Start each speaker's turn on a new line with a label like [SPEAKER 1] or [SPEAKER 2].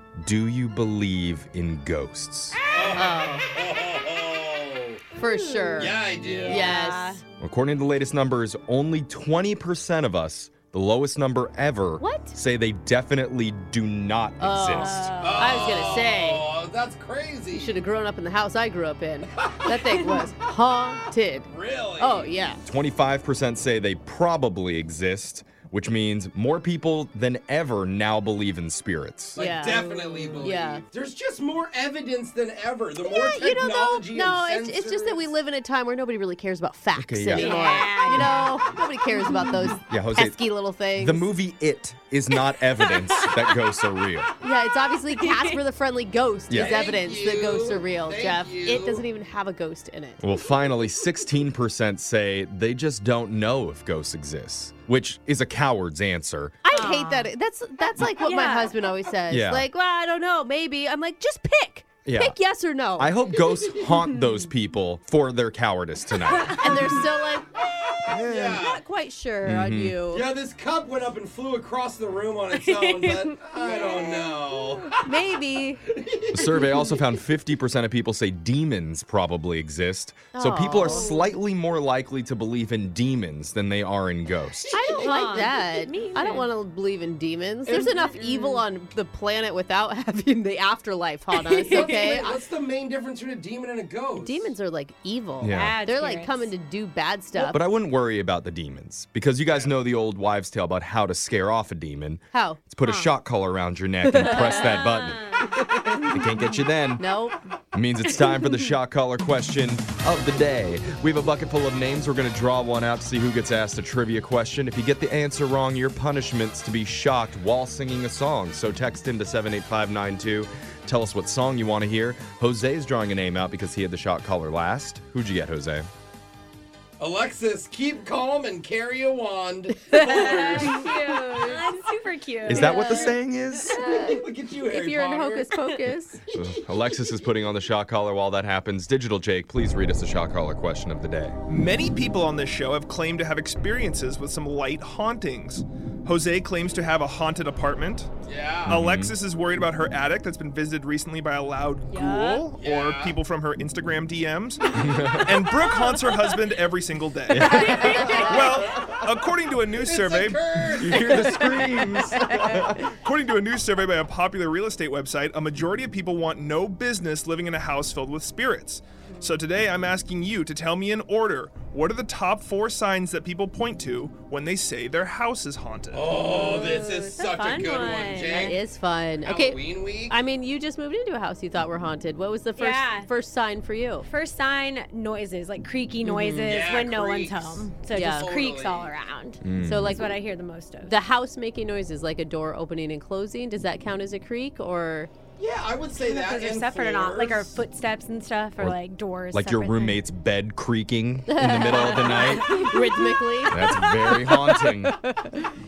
[SPEAKER 1] Do you believe in ghosts?
[SPEAKER 2] Oh.
[SPEAKER 3] For sure.
[SPEAKER 2] Yeah, I do.
[SPEAKER 3] Yes.
[SPEAKER 1] According to the latest numbers, only 20% of us, the lowest number ever,
[SPEAKER 3] What?
[SPEAKER 1] say they definitely do not exist.
[SPEAKER 3] Uh, I was gonna say
[SPEAKER 2] Oh, that's crazy.
[SPEAKER 3] you should have grown up in the house I grew up in. That thing was haunted.
[SPEAKER 2] Really?
[SPEAKER 3] Oh yeah.
[SPEAKER 1] 25% say they probably exist, which means more people than ever now believe in spirits.
[SPEAKER 2] Like,
[SPEAKER 3] Yeah.
[SPEAKER 2] definitely believe.
[SPEAKER 3] Yeah.
[SPEAKER 2] There's just more evidence than ever. The more
[SPEAKER 3] Yeah,
[SPEAKER 2] technology
[SPEAKER 3] you don't know. No,
[SPEAKER 2] and
[SPEAKER 3] it's, it's just that we
[SPEAKER 2] sensors-
[SPEAKER 3] live in a time where nobody really cares about facts
[SPEAKER 1] Okay, yeah.
[SPEAKER 3] anymore.
[SPEAKER 4] Yeah.
[SPEAKER 3] You know, nobody cares about those
[SPEAKER 1] Yeah, Jose,
[SPEAKER 3] pesky little things.
[SPEAKER 1] The movie It is not evidence that ghosts are real.
[SPEAKER 3] Yeah, it's obviously Casper the Friendly Ghost
[SPEAKER 1] Yeah.
[SPEAKER 3] is
[SPEAKER 1] Thank
[SPEAKER 3] evidence
[SPEAKER 2] you.
[SPEAKER 3] that ghosts are real,
[SPEAKER 2] Thank
[SPEAKER 3] Jeff.
[SPEAKER 2] you.
[SPEAKER 3] It doesn't even have a ghost in it.
[SPEAKER 1] Well, finally, 16% say they just don't know if ghosts exist, which is a coward's answer.
[SPEAKER 3] I hate that. That's that's like what my
[SPEAKER 4] Yeah.
[SPEAKER 3] husband always says.
[SPEAKER 1] Yeah.
[SPEAKER 3] Like, well, I don't know, maybe. I'm like, just pick.
[SPEAKER 1] Yeah.
[SPEAKER 3] Pick yes or no.
[SPEAKER 1] I hope ghosts haunt those people for their cowardice tonight.
[SPEAKER 3] and they're still like, "Eh,
[SPEAKER 2] Yeah.
[SPEAKER 4] Not quite sure on
[SPEAKER 1] Mm-hmm.
[SPEAKER 4] you.
[SPEAKER 2] Yeah, this cup went up and flew across the room on its own, but I don't know.
[SPEAKER 4] Maybe.
[SPEAKER 1] The survey also found 50% of people say demons probably exist. So people
[SPEAKER 3] Oh.
[SPEAKER 1] are slightly more likely to believe in demons than they are in ghosts.
[SPEAKER 3] I don't like
[SPEAKER 4] Aw,
[SPEAKER 3] that.
[SPEAKER 4] me
[SPEAKER 3] I
[SPEAKER 4] either.
[SPEAKER 3] don't want to believe in demons. There's enough evil on the planet without having the afterlife haunt us, okay?
[SPEAKER 2] Wait, What's the main difference between a demon and a ghost?
[SPEAKER 3] demons are like evil.
[SPEAKER 1] Yeah.
[SPEAKER 4] Bad
[SPEAKER 3] They're like
[SPEAKER 4] spirits.
[SPEAKER 3] coming to do bad stuff.
[SPEAKER 1] But I wouldn't worry about the demons because you guys know the old wives' tale about how to scare off a demon.
[SPEAKER 3] How?
[SPEAKER 1] It's put a shock collar around your neck and press that button. They can't get you then.
[SPEAKER 3] No.
[SPEAKER 1] It means it's time for the shock collar question of the day. We have a bucket full of names. We're going to draw one out to see who gets asked a trivia question. If you get the answer wrong, your punishment's to be shocked while singing a song. So text into 78592. Tell us what song you want to hear. Jose is drawing a name out because he had the shock collar last. Who'd you get, Jose?
[SPEAKER 2] Alexis, keep calm and carry a wand.
[SPEAKER 4] That's super cute.
[SPEAKER 1] Is that what the saying is?
[SPEAKER 2] Look at you, Harry
[SPEAKER 3] If you're in
[SPEAKER 2] Potter.
[SPEAKER 3] Hocus Pocus.
[SPEAKER 1] Uh, Alexis is putting on the shock collar while that happens. Digital Jake, please read us the shock collar question of the day.
[SPEAKER 5] Many people on this show have claimed to have experiences with some light hauntings. Jose claims to have a haunted apartment.
[SPEAKER 2] Mm-hmm. Yeah.
[SPEAKER 5] Alexis is worried about her attic that's been visited recently by a loud ghoul
[SPEAKER 2] Yeah.
[SPEAKER 5] or people from her Instagram DMs. and Brooke haunts her husband every single day. well, according to a new survey,
[SPEAKER 2] It's a curse.
[SPEAKER 1] You hear the screams.
[SPEAKER 5] according to a new survey by a popular real estate website, a majority of people want no business living in a house filled with spirits. So today I'm asking you to tell me in order, what are the top 4 signs that people point to when they say their house is haunted?
[SPEAKER 2] Oh, this is
[SPEAKER 4] a
[SPEAKER 2] such a
[SPEAKER 4] fun
[SPEAKER 2] good one,
[SPEAKER 4] one.
[SPEAKER 3] That
[SPEAKER 2] Jake.
[SPEAKER 3] is fun. Okay.
[SPEAKER 2] Halloween week.
[SPEAKER 3] I mean, you just moved into a house you thought were haunted. What was the first
[SPEAKER 4] Yeah.
[SPEAKER 3] first sign for you?
[SPEAKER 4] First sign noises, like creaky noises
[SPEAKER 2] Yeah,
[SPEAKER 4] when no one's
[SPEAKER 2] creaks.
[SPEAKER 4] home. So
[SPEAKER 3] Mm-hmm. Yeah.
[SPEAKER 4] just creaks all
[SPEAKER 2] Totally.
[SPEAKER 4] around.
[SPEAKER 1] Hmm.
[SPEAKER 3] So like
[SPEAKER 4] That's what I hear the most of.
[SPEAKER 3] the house making noises, like a door opening and closing. Does that count as a creak or?
[SPEAKER 2] yeah, I would say that.
[SPEAKER 4] Those are
[SPEAKER 2] and
[SPEAKER 4] separate or not, like our
[SPEAKER 2] floors.
[SPEAKER 4] footsteps and stuff, or,
[SPEAKER 1] Or
[SPEAKER 4] like doors.
[SPEAKER 1] like your
[SPEAKER 4] separate than-
[SPEAKER 1] roommate's bed creaking in the middle of the night.
[SPEAKER 3] rhythmically.
[SPEAKER 1] That's very haunting.